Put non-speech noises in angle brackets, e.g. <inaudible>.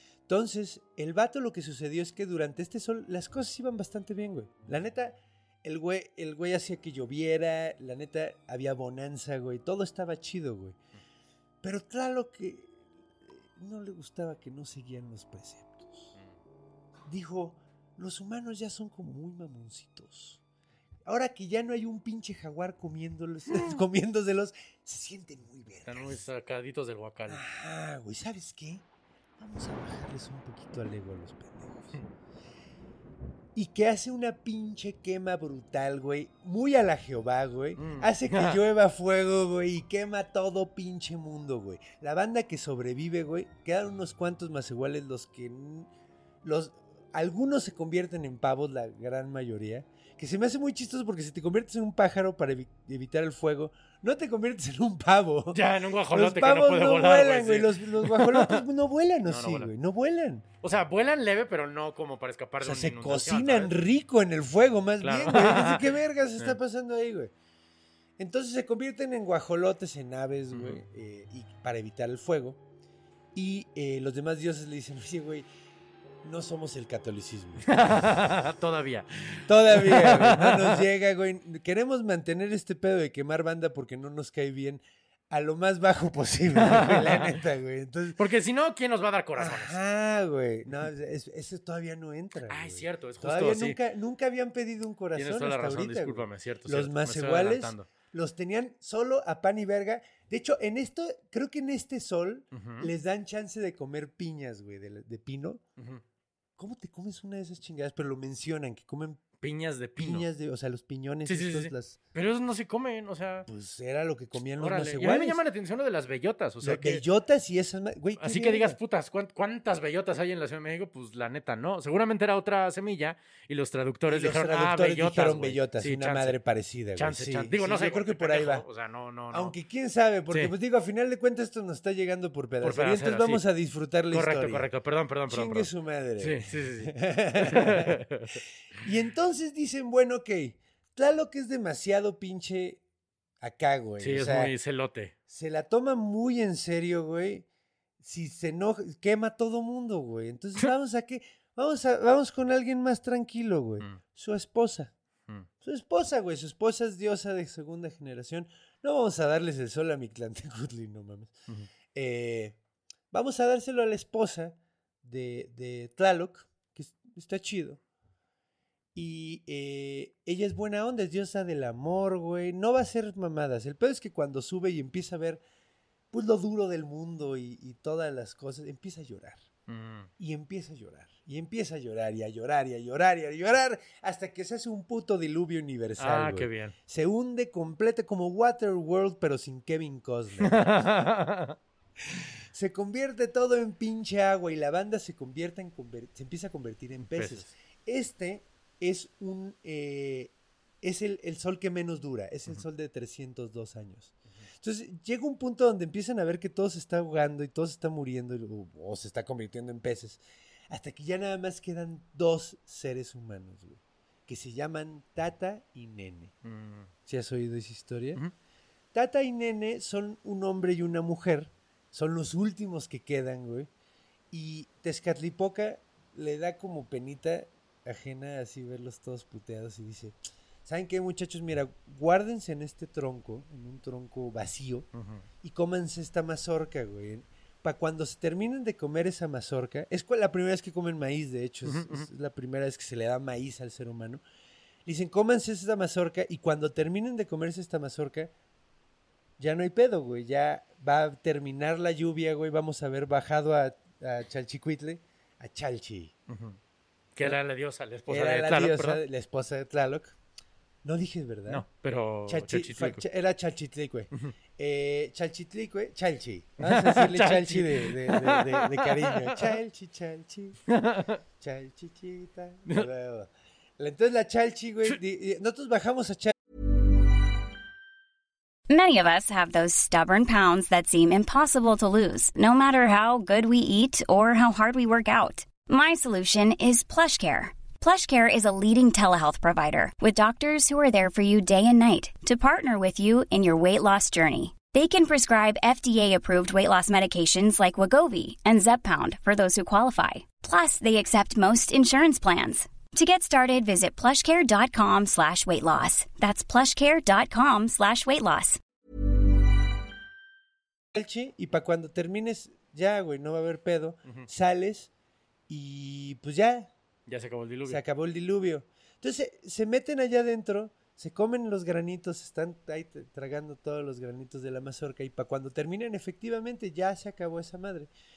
Entonces, el vato lo que sucedió es que durante este sol las cosas iban bastante bien, güey. La neta, el güey, el güey hacía que lloviera, la neta, había bonanza, güey. Todo estaba chido, güey. Pero claro que no le gustaba que no seguían los preceptos. Dijo, los humanos ya son como muy mamoncitos. Ahora que ya no hay un pinche jaguar comiéndolos, <laughs> comiéndoselos, se sienten muy vergas. Están muy sacaditos del guacal. Ah, güey, ¿sabes qué? Vamos a bajarles un poquito al ego a los pendejos. Y que hace una pinche quema brutal, güey. Muy a la Jehová, güey. Mm. Hace que <laughs> llueva fuego, güey. Y quema todo pinche mundo, güey. La banda que sobrevive, güey. Quedan unos cuantos más iguales los que... Los... Algunos se convierten en pavos, la gran mayoría. Que se me hace muy chistoso porque si te conviertes en un pájaro para evi- evitar el fuego, no te conviertes en un pavo. Ya, en un Los guajolote que no pavos puede no volar, vuelan, güey. sí. Los, los guajolotes <laughs> no vuelan, ¿o No, no sí, güey? No vuelan. O sea, vuelan leve, pero no como para escapar O de sea, una se cocinan ¿sabes? rico en el fuego, más Claro. bien, güey. Así, ¿Qué vergas <laughs> está pasando ahí, güey? Entonces se convierten en guajolotes, en aves, güey, eh, y para evitar el fuego. Y eh, los demás dioses le dicen, oye, güey, no somos el catolicismo. <laughs> Todavía. Todavía, güey, no nos <laughs> llega, güey. Queremos mantener este pedo de quemar banda porque no nos cae bien a lo más bajo posible, güey, la <laughs> neta, güey. Entonces, Porque si no, ¿quién nos va a dar corazones? Ajá, güey. No, es- eso todavía no entra. Ah, es cierto, es justo Todavía así. nunca, nunca habían pedido un corazón Tienes toda la hasta razón, ahorita, discúlpame, es cierto. Los cierto, más iguales los tenían solo a pan y verga. De hecho, en esto, creo que en este sol les dan chance de comer piñas, güey, de, de pino. ¿Cómo te comes una de esas chingadas? Pero lo mencionan, que comen Piñas de pino. piñas de, o sea, los piñones Sí, sí, sí, estos, sí. las, Pero esos no se comen, o sea. pues era lo que comían los Órale. más Y a mí me llama la atención lo de las bellotas, o sea, Las que... bellotas y esas, güey, Así que digas, putas, ¿cuán- ¿cuántas bellotas hay en la Ciudad de México? Pues la neta, no. Seguramente era otra semilla y los traductores Y los dijeron, ah, traductores bellotas, dijeron güey". bellotas, una chance, madre parecida, güey. Chance, chance. Digo, no sé. Yo creo que por ahí va. O sea, no, no, no. Aunque quién sabe, porque pues digo, a final de cuentas esto nos está llegando por pedazos. pedacera, entonces vamos a disfrutar la Correcto, historia. correcto. Perdón, perdón, perdón. Chingue su madre. Sí, sí, sí. <laughs> <laughs> Y entonces dicen, bueno, ok, Tlaloc es demasiado pinche acá, güey. sí, o es sea, muy celote. se la toma muy en serio, güey. Si se enoja, quema a todo mundo, güey. Entonces <laughs> vamos a que, vamos a, vamos con alguien más tranquilo, güey. Mm, Su esposa. mm. Su esposa, güey. Su esposa es diosa de segunda generación. No vamos a darles el sol a mi Tlantecutli, no mames. Eh, vamos a dárselo a la esposa de, de Tlaloc, que es- está chido. Y eh, ella es buena onda, es diosa del amor, güey. No va a ser mamadas. El peor es que cuando sube y empieza a ver pues lo duro del mundo y, y todas las cosas, empieza a llorar. Mm. Y empieza a llorar. Y empieza a llorar y a llorar y a llorar y a llorar hasta que se hace un puto diluvio universal. Ah, qué bien. Se hunde completo como Waterworld, pero sin Kevin Costner. <laughs> se convierte todo en pinche agua y la banda se convierte en se empieza a convertir en peces. Peces. Este es un eh, es el, el sol que menos dura, es el sol de 302 años. Entonces llega un punto donde empiezan a ver que todo se está ahogando y todo se está muriendo o, o se está convirtiendo en peces. Hasta que ya nada más quedan dos seres humanos, güey. Que se llaman Tata y Nene. Mm, ¿Sí has oído esa historia? Tata y Nene son un hombre y una mujer. Son los últimos que quedan, güey. Y Tezcatlipoca le da como penita ajena así verlos todos puteados y dice, ¿saben qué muchachos? Mira, guárdense en este tronco, en un tronco vacío, y cómanse esta mazorca, güey. Para cuando se terminen de comer esa mazorca, es la primera vez que comen maíz, de hecho, es, la primera vez que se le da maíz al ser humano. Le dicen, cómanse esta mazorca y cuando terminen de comerse esta mazorca, ya no hay pedo, güey. Ya va a terminar la lluvia, güey. Vamos a haber bajado a, a Chalchicuitle, a Chalchi. Ujú. Que era la diosa, la esposa Era de la Tlaloc, diosa, ¿verdad? la esposa de Tlaloc. No dije, ¿verdad? No, pero Chachi- Chalchitlico. fa- cha- era Chalchitlicue. Eh, Chalchitlicue, Chalchi. Vamos a decirle Chalchi, Chalchi. de, de- de- de- de cariño. <laughs> Chalchi, Chalchi. <laughs> Chalchichita. Entonces la Chalchi, güey. Nosotros bajamos a Chalchi. Many of us have those stubborn pounds that seem impossible to lose, no matter how good we eat or how hard we work out. My solution is PlushCare. PlushCare is a leading telehealth provider with doctors who are there for you day and night to partner with you in your weight loss journey. They can prescribe FDA-approved weight loss medications like Wagovi and Zepbound for those who qualify. Plus, they accept most insurance plans. To get started, visit plushcare.com slash weight loss. That's plushcare.com slash weight loss. Y para cuando termines, ya, güey, no va a haber pedo. Sales y pues ya, Ya se acabó el diluvio. se acabó el diluvio. Entonces se, se meten allá adentro, se comen los granitos, están ahí tragando todos los granitos de la mazorca y para cuando terminen efectivamente ya se acabó esa madre.